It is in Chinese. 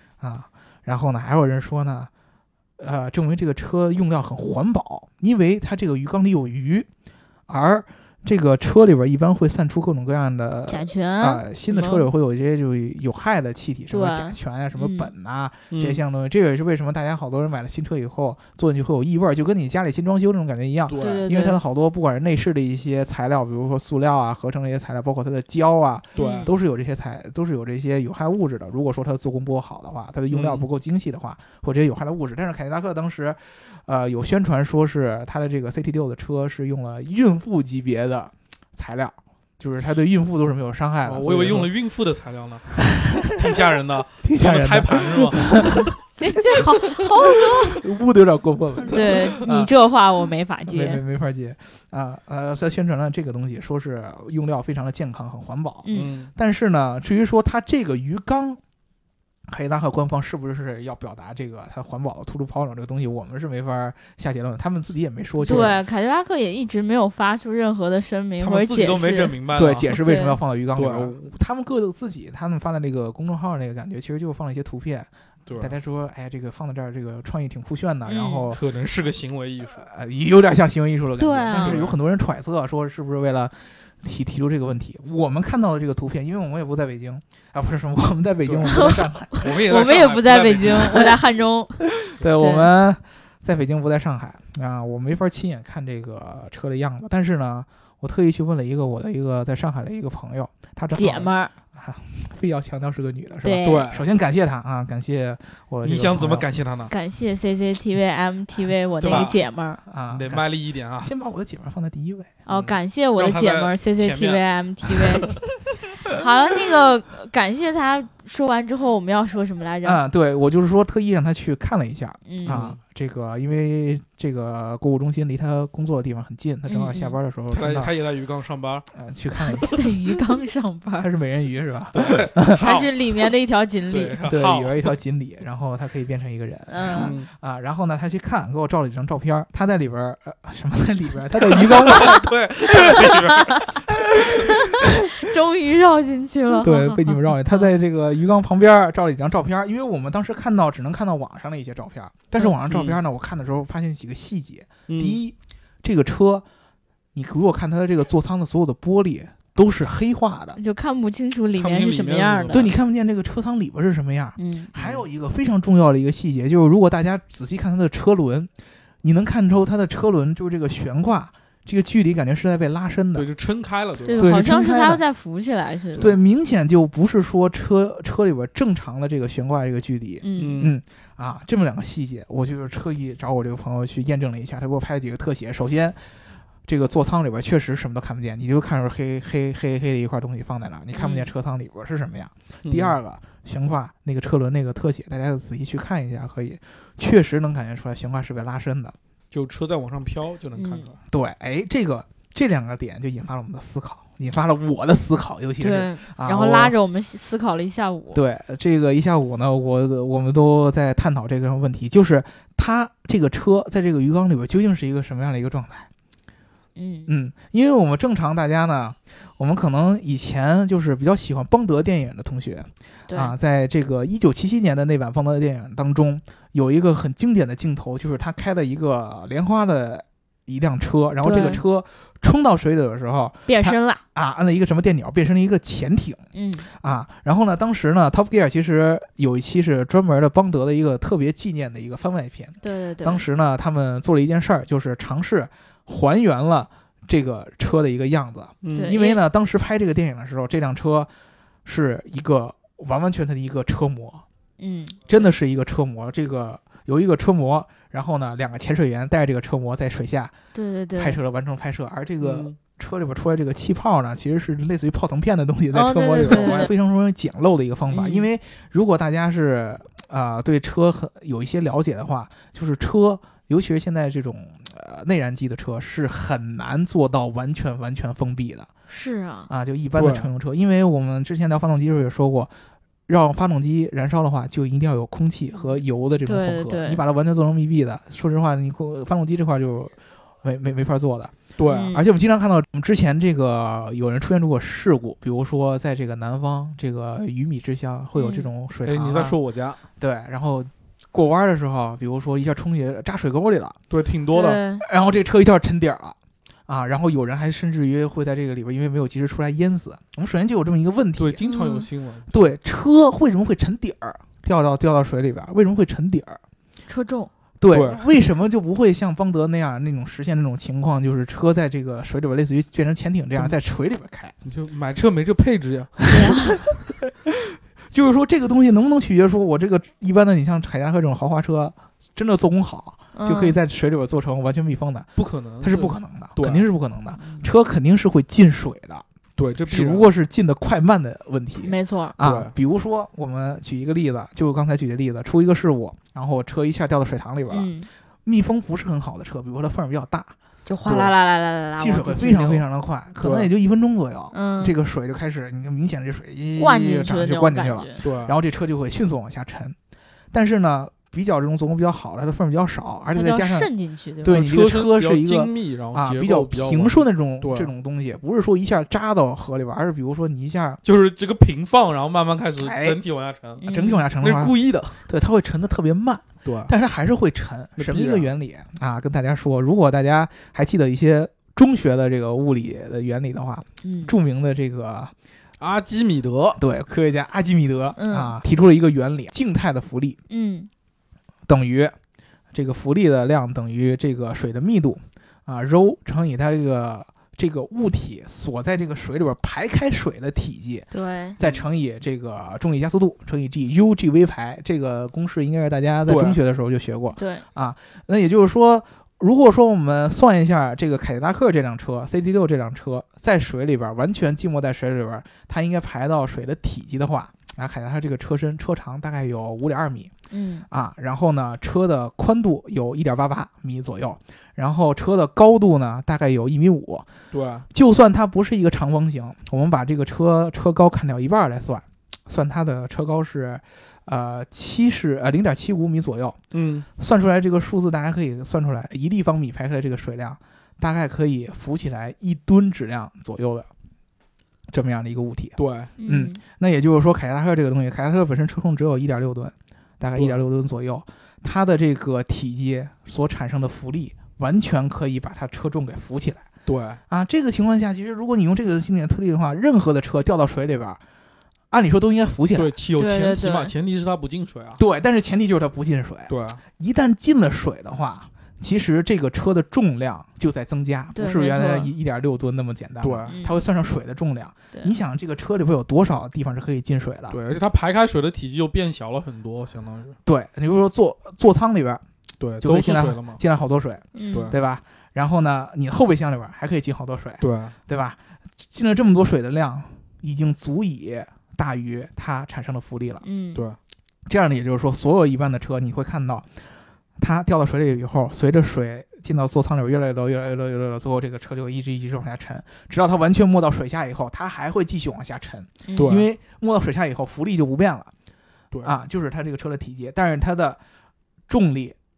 啊。然后呢，还有人说呢，呃，证明这个车用料很环保，因为它这个鱼缸里有鱼，而这个车里边一般会散出各种各样的甲醛、啊、新的什车么里会有一些就有害的气体，什嗯么对甲醛啊，什么嗯苯呐、嗯这项东西，这也是为什么大家好多人买了新车以后坐进去会有异味儿，就跟你家里新装修这种感觉一样。对对对对，因为它的好多不管是内饰的一些材料，比如说塑料啊、合成这些材料，包括它的胶啊，嗯对都是有这些材，都是有这些有害物质的。如果说它的做工不够好的话，它的用料嗯不够精细的话，或者有害的物质。但是凯迪拉克当时，呃，有宣传说是它的这个 CT 六的车是用了孕妇级别的材料，就是它对孕妇都是没有伤害的。哦所我以为说用了孕妇的材料呢， 挺吓 人的，挺吓人胎的，盘是吗？这这好好恶污的有点过分了。 对你这话我没法啊没没接。没法接啊呃，他宣传了这个东西，说是用料非常的健康，很环保。嗯，嗯，但是呢，至于说它这个鱼缸，凯迪拉克官方是不是要表达这个它环保、突出抛锚这个东西，我们是没法下结论，他们自己也没说清楚。对，凯迪拉克也一直没有发出任何的声明他或者们自己嗯解都没释。整明白呢，对，解释为什么要放到鱼缸里边对儿。他们各自自己，他们发的那个公众号那个感觉，其实就放了一些图片，对大家说，哎呀，这个放在这儿，这个创意挺酷炫的，嗯然后可能是个行为艺术，呃，有点像行为艺术的感觉。对啊但是有很多人揣测说，是不是为了提提出这个问题？我们看到的这个图片，因为我们也不在北京啊，不是什么，我们在北京，我们对不在上海。我们也我上们海也不在北北 京，我在汉中。对，我们在北京，不在上海啊，我没法亲眼看这个车的样子。但是呢，我特意去问了一个我的一个在上海的一个朋友，她正好姐们儿， 非要强调是个女的，是吧？对，首对，先感谢她啊，感谢我。你想怎么？感 谢他呢？感谢 CCTV、MTV 我对那个吧姐们儿啊你，得感卖力一点 啊！先把我的姐妹放在第一位。哦，嗯感谢我的让她姐在们儿 CCTV、前 MTV。好 了，那个感谢她说完之后，我们要说什么来着？啊，对我就是说特意让她去看了一下，嗯，啊，这个因为这个购物中心离他工作的地方很近，他正好下嗯班的时候他顺在道他也在鱼缸上班，呃去看了一下，在鱼缸上班他 儿，是美人鱼是吧？它是里面的一条锦对鲤。对，好有一条锦鲤，然后他可以变成一个人嗯，嗯，啊。然后呢，他去看，给我照了几张照片儿，他在里边儿呃什么在里边儿？ 他在鱼缸外对，在里边儿终于绕进去了。对，被你们 绕进。他在这个鱼缸旁边儿照了几张照片儿，因为我们当时看到只能看到网上的一些照片儿，但是网上照片儿呢，我看的时候发现几个细节。 第嗯一，这个车，你如果看它的这个座舱的所有的玻璃都是黑化的，就看不清楚里看不面是清里什么面样是的。对，你看不见这个车舱里边是什么样儿。嗯，还有一个非常重要的一个细节，就是如果大家仔细看它的车轮，你能看出它的车轮就是这个悬挂这个距离感觉是在被拉伸对，的。就撑开了，对对，吧？对好是像撑是开它要的再浮起来似的。嗯对，，明显就不是说车车里边正常的这个悬挂这个距离嗯，嗯啊，这么两个细节，我就是特意找我这个朋友去验证了一下，他给我拍了几个特写。首先，这个座舱里边确实什么都看不见，你就看着黑黑黑黑的一块东西放在那儿，你看不见嗯车舱里边是什么样。嗯第，二个悬挂那个车轮那个特写，大家仔细去看一下，可以确实能感觉出来悬挂是被拉伸的。就车在往上飘就能看出来。对，哎，这个这两个点就引发了我们的思考，引发了我的思考，尤其是对。啊然后拉。我着我们思思考了一下午。对这个一下午呢，我我们都在探讨这个问题，就是它这个车在这个鱼缸里边究竟是一个什么样的一个状态？嗯，嗯，因为我们正常大家呢，我们可能以前就是比较喜欢邦德电影的同学，对，啊，在这个一九七七年的那版邦德的电影当中，有一个很经典的镜头，就是他开了一个莲花的一辆车，然后这个对车冲到水里的时候变它身了。啊，按了一个什么电钮，变成了一个潜艇嗯，啊。然后呢，当时呢，Top Gear 其实有一期是专门的邦德的一个特别纪念的一个番外篇。对对对。当时呢，他们做了一件事儿，就是尝试还原了这个车的一个样子。对嗯，因为呢，当时拍这个电影的时候，这辆车是一个完完全全的一个车模，嗯，真的是一个车模。这个由一个车模，然后呢，两个潜水员带着这个车模在水下对对对。拍摄了完成拍摄，而这个嗯车里边出来这个气泡呢，其实是类似于泡腾片的东西在哦车模里对对对边，对非常容易简陋的一个方法。嗯因为如果大家是啊、呃对车很有一些了解的话，就是车。尤其是现在这种呃内燃机的车是很难做到完全完全封闭的，是啊，啊，就一般的对乘用车，因为我们之前聊发动机的时候也说过，让发动机燃烧的话，就一定要有空嗯气和油的这种对混合。对你把它完全做成密闭的，说实话，你空发动机这块就没没没法做的。对嗯而且我们经常看到嗯之前这个有人出现过事故，比如说在这个南方这个鱼米之乡会有嗯这种水哎，塘啊、你在说我家？对，然后过弯的时候，比如说一下冲下去扎水沟里了，对，挺多的。对然后这车一下沉底儿了。啊，然后有人还甚至于会在这个里边，因为没有及时出来淹死。我们首先就有这么一个问题，对，经常有嗯新闻。对车为什么会沉底儿，掉到掉到水里边儿？为什么会沉底儿？车重，对，对为什么就不会像邦德那样那种实现那种情况，就是车在这个水里边，类似于变成潜艇这样，嗯在水里边开？你就买车没这配置呀？就是说这个东西能不能取决于说我这个一般的，你像凯迪拉克这种豪华车，真的做工好、就可以在在水里边做成完全密封的，不可能，它是不可能的，对嗯肯定是不可能的。能。车肯定是会进水的，对，这必只然不过是进的快慢的问题。啊没错儿，啊对，比如说我们举一个例子，就刚才举的例子，出一个事故，然后车一下掉到水塘里边了，嗯，密封不是很好的车，比如说它缝儿比较大，就哗啦啦啦啦啦啦，进水啊往会进去非常流非，常的快，可能对也就一分钟左右，嗯，这个水就开始，你看明显这水一灌进去涨的那就种灌进感去了，觉，对，然后这车就会迅速往下沉。但是呢，比较这种做工比较好的，它的缝儿比较少，而且它再叫加上渗进去，对吧？对你这个身车比较是一个精密，然后啊结比较构较平顺的这种对这种东西，不是说一下扎到河里边儿，而是比如说你一下完，就是这个平放，然后慢慢开始哎整体往下沉，嗯整体往下沉那的是话，故意的。对它会沉的特别慢。对，但是它还是会沉，啊那什么必一个然原理啊？跟大家说，如果大家还记得一些中学的这个物理的原理的话，嗯，著名的这个 阿基米德，对科学家阿基米德、嗯啊提出了一个原理：静态的浮力嗯，等于这个浮力的量等于这个水的密度啊，rho 乘以它这个这个物体所在这个水里边排开水的体积。对，再乘以这个重力加速度乘以 g u g v 排，这个公式应该是大家在对中学的时候就学过。对，那也就是说，如果说我们算一下这个凯迪拉克这辆车，CT 六这辆车在水里边儿完全浸没在水里边儿，它应该排到水的体积的话，啊，凯迪拉克这个车身车长大概有五点二米嗯，啊，然后呢，车的宽度有一点八八米左右，然后车的高度呢大概有一米五。对，就算它不是一个长方形，我们把这个车车高砍掉一半儿来算，算它的车高是，呃，七十呃零点七五米左右。嗯，算出来这个数字，大家可以算出来，一立方米排出来这个水量，大概可以浮起来一吨质量左右的这么样的一个物体。对，嗯，那也就是说，凯迪拉克这个东西，凯迪拉克本身车重只有一点六吨，大概一对点六吨左右，它的这个体积所产生的浮力，完全可以把它车重给浮起来对，啊。这个情况下，其实如果你用这个经典推理的话，任何的车掉到水里边儿，按理说都应该浮起来。对，其有对对前提嘛，对前提是它不进水啊。对，但是前提就是它不进水。对，一旦进了水的话，其实这个车的重量就在增加，对不是原来没错一一点六吨那么简单。对，，嗯它会算上水的重量。对嗯你想，这个车里边有多少地方是可以进水的？对，而且它排开水的体积就变小了很多，相当于对，你比如说座座舱里边对，就都可以是进水来了嘛。进来好多水，嗯对对吧？然后呢，你后备箱里边还可以进好多水，对，对吧？进了这么多水的量，已经足以大于它产生的浮力了。嗯，对这样呢，也就是说，所有一般的车，你会看到它掉到水里以后，随着水进到座舱里边越来越多、越来越多、越来越多，最后这个车就一直一直往下沉，直到它完全没到水下以后，它还会继续往下沉，嗯对因为没到水下以后，浮力就不变了对，啊，就是它这个车的体积，但是它的重力。